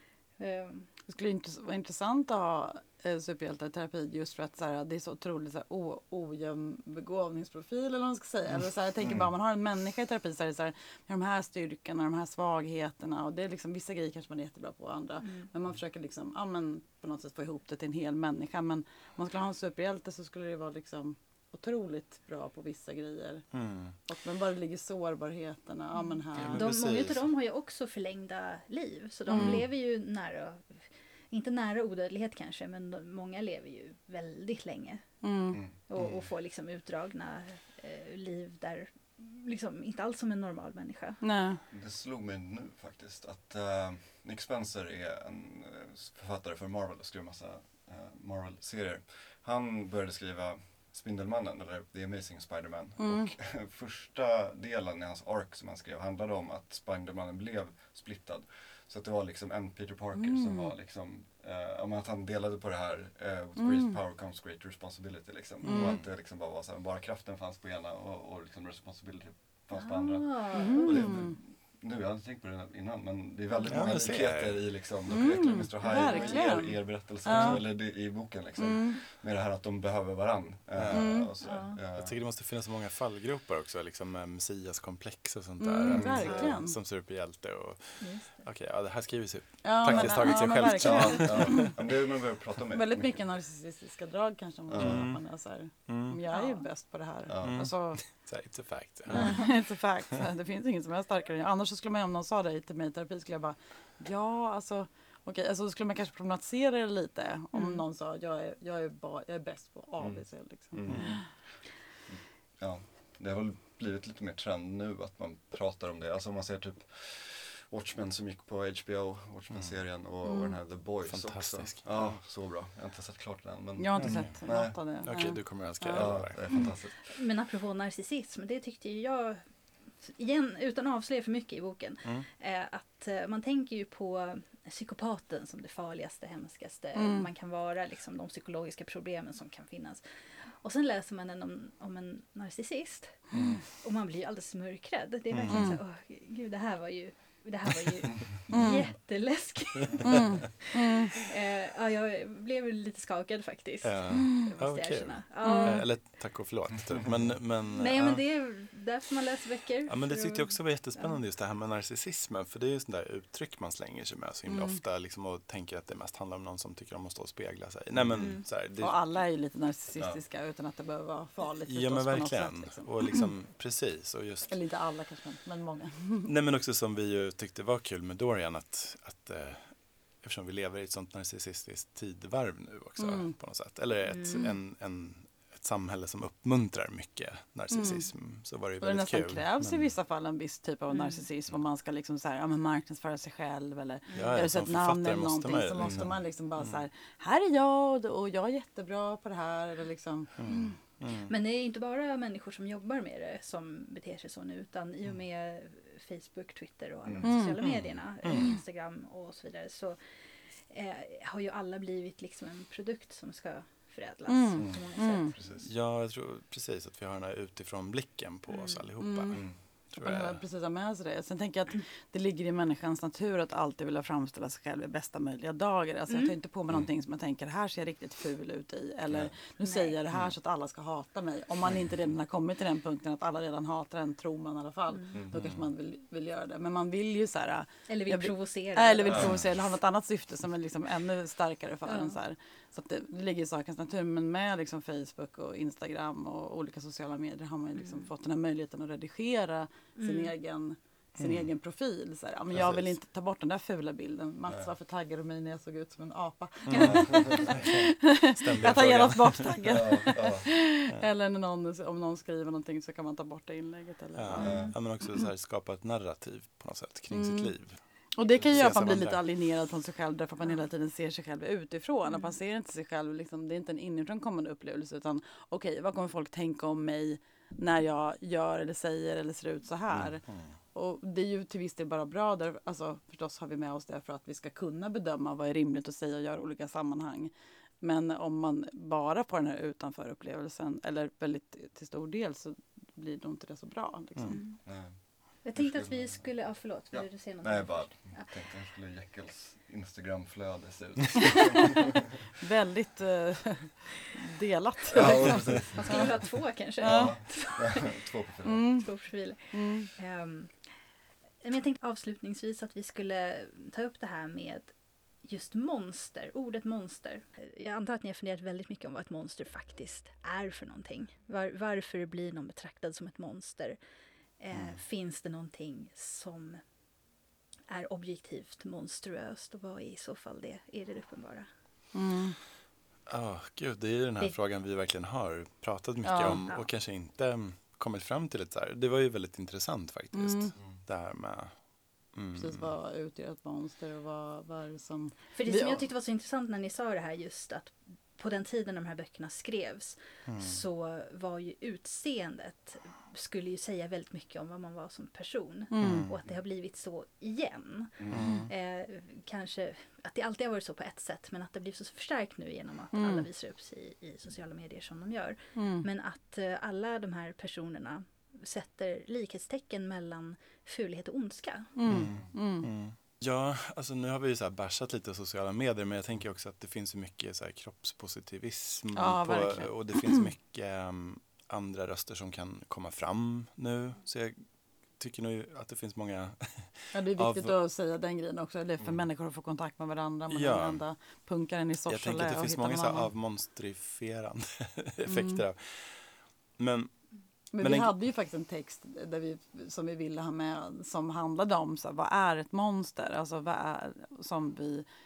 Eh, Det skulle inte vara intressant att ha eh, superhjälteterapi just för att så här, det är så otroligt så här, o, ojämn begåvningsprofil eller vad man ska säga. Eller så här, jag tänker bara om man har en människa i terapi så är det så här, med de här styrkorna, de här svagheterna och det är liksom vissa grejer kanske man är jättebra på och andra. mm. Men man försöker liksom, ja men på något sätt få ihop det till en hel människa. Men om man skulle ha en superhjälte så skulle det vara liksom otroligt bra på vissa grejer. Mm. Och men bara ligger sårbarheterna, ja men här. Ja, men De, många av dem har ju också förlängda liv. Så de Mm. lever ju nära, inte nära odödlighet kanske, men de, många lever ju väldigt länge. Mm. Mm. Och, Mm. och får liksom utdragna eh, liv där, liksom inte alls som en normal människa. Nej. Det slog mig nu faktiskt att eh, Nick Spencer är en eh, författare för Marvel och skriver massa eh, Marvel-serier. Han började skriva Spindelmannen, eller The Amazing Spider-Man. Mm. Och första delen i hans ark som han skrev handlade om att Spidermannen blev splittad. Så att det var liksom en Peter Parker som Mm. var liksom, eh, om att han delade på det här, eh, with Mm. great power comes great responsibility liksom. Mm. Och att det liksom bara var så här, bara kraften fanns på ena och, och liksom responsibility fanns på andra. Ah, Mm. Och det, nu, jag hade inte tänkt på det innan, men det är väldigt Ja, många likheter i liksom, de Mm, Mr. Hyde och er, er berättelse, Ja. också, eller det, i boken liksom. Mm. Med det här att de behöver varann. eh, Mm. och sådär. Ja. Eh, Jag tycker det måste finnas så många fallgropar också, liksom med Messias-komplex och sånt där. Mm, Att, eh, verkligen. Som superhjälte och okej, ja, det här skriver sig Ja, Praktiskt taget sig självt. ja, ja. Det är man behöver prata. Väldigt mycket narcissistiska drag kanske. Om man, Mm. man är så här, mm, jag är ju Ja. bäst på det här. Ja. Mm. Så, så här, it's a fact. It's a fact. Det finns inget som är starkare än jag. Annars så skulle man, om någon sa det till mig i terapi, skulle jag bara, ja alltså, okej, alltså då skulle man kanske problematisera det lite. Om Mm. någon sa, jag är, jag är, ba, jag är bäst på ABC. Liksom. Mm. Ja, det har väl blivit lite mer trend nu att man pratar om det. Alltså om man ser typ Watchmen som gick på HBO, Watchmen-serien och, och den här The Boys Fantastisk. också. Ja, så bra. Jag har inte sett klart den men Jag har inte Mm. sett Nej. något av det. Okej, Nej. du kommer älska Ja. det. ja, där. det är fantastiskt. Men apropå narcissism, det tyckte jag, igen utan att avslöja för mycket i boken, Mm. eh, att eh, man tänker ju på psykopaten som det farligaste, hemskaste Mm. man kan vara, liksom de psykologiska problemen som kan finnas. Och sen läser man en om, om en narcissist Mm. och man blir alldeles mörkrädd. Det är Mm. verkligen Mm. så åh gud det här var ju det här var ju Mm. jätteläskigt. Mm. Mm. Eh, ja, jag blev lite skakad faktiskt. Ja. Det måste Ja, jag erkänna. Ja. Eh, Eller tack och förlåt. Typ. Men, men, Nej ja. men det är därför man läser böcker. Ja men det tyckte jag också var jättespännande just det här med narcissismen. För det är ju sånt där uttryck man slänger sig med så himla Mm. ofta liksom, och tänker att det mest handlar om någon som tycker om att stå och spegla sig. Nej men Mm. så här, det, Och alla är ju lite narcissistiska utan att det behöver vara farligt Ja men verkligen. sätt, liksom. Och liksom precis och just Eller inte alla kanske, men- men många. Nej men också som vi ju tyckte var kul med Dorian att, att eh, eftersom vi lever i ett sånt narcissistiskt tidvarv nu också Mm. på något sätt. Eller ett, Mm. en, en, ett samhälle som uppmuntrar mycket narcissism. Så var det ju Och det väldigt nästan kul. krävs i Men- vissa fall en viss typ av Mm. narcissism om man ska liksom så här, ja, men marknadsföra sig själv eller Ja, göra ja, ett namn eller måste någonting man så måste liksom- man liksom bara Mm. så här, här är jag och, jag är jättebra på det här eller liksom. Mm. Mm. Men det är inte bara människor som jobbar med det som beter sig så nu utan i och Mm. med Facebook, Twitter och alla Mm. de sociala Mm. medierna, Mm. Instagram och så vidare så eh, har ju alla blivit liksom en produkt som ska förädlas Mm. på många Mm. Precis. Ja, jag tror precis att vi har den här utifrån blicken på oss Mm. allihopa. Mm. Mm. Tror jag. behöver precis ha med sig det. Sen tänker jag att det ligger i människans natur att alltid vilja framställa sig själv i bästa möjliga dagar. Alltså jag Mm. tar inte på mig någonting som jag tänker här ser jag riktigt ful ut i. Eller Nej. nu Nej. säger jag det här så att alla ska hata mig. Om man inte redan har kommit till den punkten att alla redan hatar en tror man i alla fall. Mm. Då kanske man vill, vill göra det. Men man vill ju så här Eller vill Jag provocera. eller vill provocera eller ha något annat syfte som är liksom ännu starkare för Ja. en. Så, här. Så att det, det ligger i sakens natur. Men med liksom Facebook och Instagram och olika sociala medier har man ju liksom Mm. fått den här möjligheten att redigera sin Mm. egen sin Mm. egen profil. Så här, ja, men jag vill inte ta bort den där fula bilden. Mats, Nej. varför taggar du mig när jag såg ut som en apa? Jag tar genast bort taggen. Ja, ja. Eller när någon, om någon skriver någonting så kan man ta bort det inlägget. Eller, Ja, Mm. ja, men också så här, skapa ett narrativ på något sätt kring Mm. sitt liv. Och det kan ju göra att man blir lite alienerad från sig själv därför att man hela tiden ser sig själv utifrån. Mm. Att man ser inte sig själv, liksom, det är inte en inifrån kommande upplevelse utan okej, vad kommer folk tänka om mig när jag gör eller säger eller ser ut så här? Mm. Och det är ju till viss del bara bra, där, alltså förstås har vi med oss det för att vi ska kunna bedöma vad är rimligt att säga och göra i olika sammanhang. Men om man bara får den här utanför upplevelsen eller väldigt till stor del så blir nog inte det så bra. Liksom. Mm. Jag tänkte att vi skulle, ja förlåt, Ja. du säga något? Nej, bara tänkte hur skulle Jeckels Instagramflöde se ut? Väldigt eh, delat. ja, precis. Man skulle ha två kanske? Ja. Två profiler. Mm, Två profiler. men jag tänkte avslutningsvis att vi skulle ta upp det här med just monster, ordet monster. Jag antar att ni har funderat väldigt mycket om vad ett monster faktiskt är för någonting. Var, varför blir någon betraktad som ett monster? Eh, Mm. Finns det någonting som är objektivt monstruöst och vad är i så fall det? Är det det uppenbara? Mm. Ja, gud, det är den här Det- frågan vi verkligen har pratat mycket Ja. om Ja. och kanske inte mm, kommit fram till ett så här. Det var ju väldigt intressant faktiskt. Mm. Mm. Det här med... Mm, Precis, vad utgör ett monster och vad, vad är det som... För det som jag tyckte var så intressant när ni sa det här just att på den tiden de här böckerna skrevs mm, så var ju utseendet skulle ju säga väldigt mycket om vad man var som person. Mm. Och att det har blivit så igen. mm, Eh, kanske att det alltid har varit så på ett sätt men att det blir så förstärkt nu genom att Mm. alla visar upp sig i, i sociala medier som de gör. Mm. Men att eh, alla de här personerna sätter likhetstecken mellan fulhet och ondska. Mm. Mm. Mm. Ja, alltså nu har vi ju så här bashat lite sociala medier men jag tänker också att det finns mycket så här kroppspositivism Ja, verkligen. och det finns mycket um, andra röster som kan komma fram nu. Så jag tycker nog att det finns många Ja, det är viktigt Av- att säga den grejen också. Det är för Mm. människor att få kontakt med varandra. Man Ja. använda punkaren i Jag Sorsele tänker att det finns många så här avmonstrifierande Mm. effekter av. Men Men, Men vi en- hade ju faktiskt en text där vi, som vi ville ha med som handlade om så här, vad är ett monster? Alltså vad är, som vi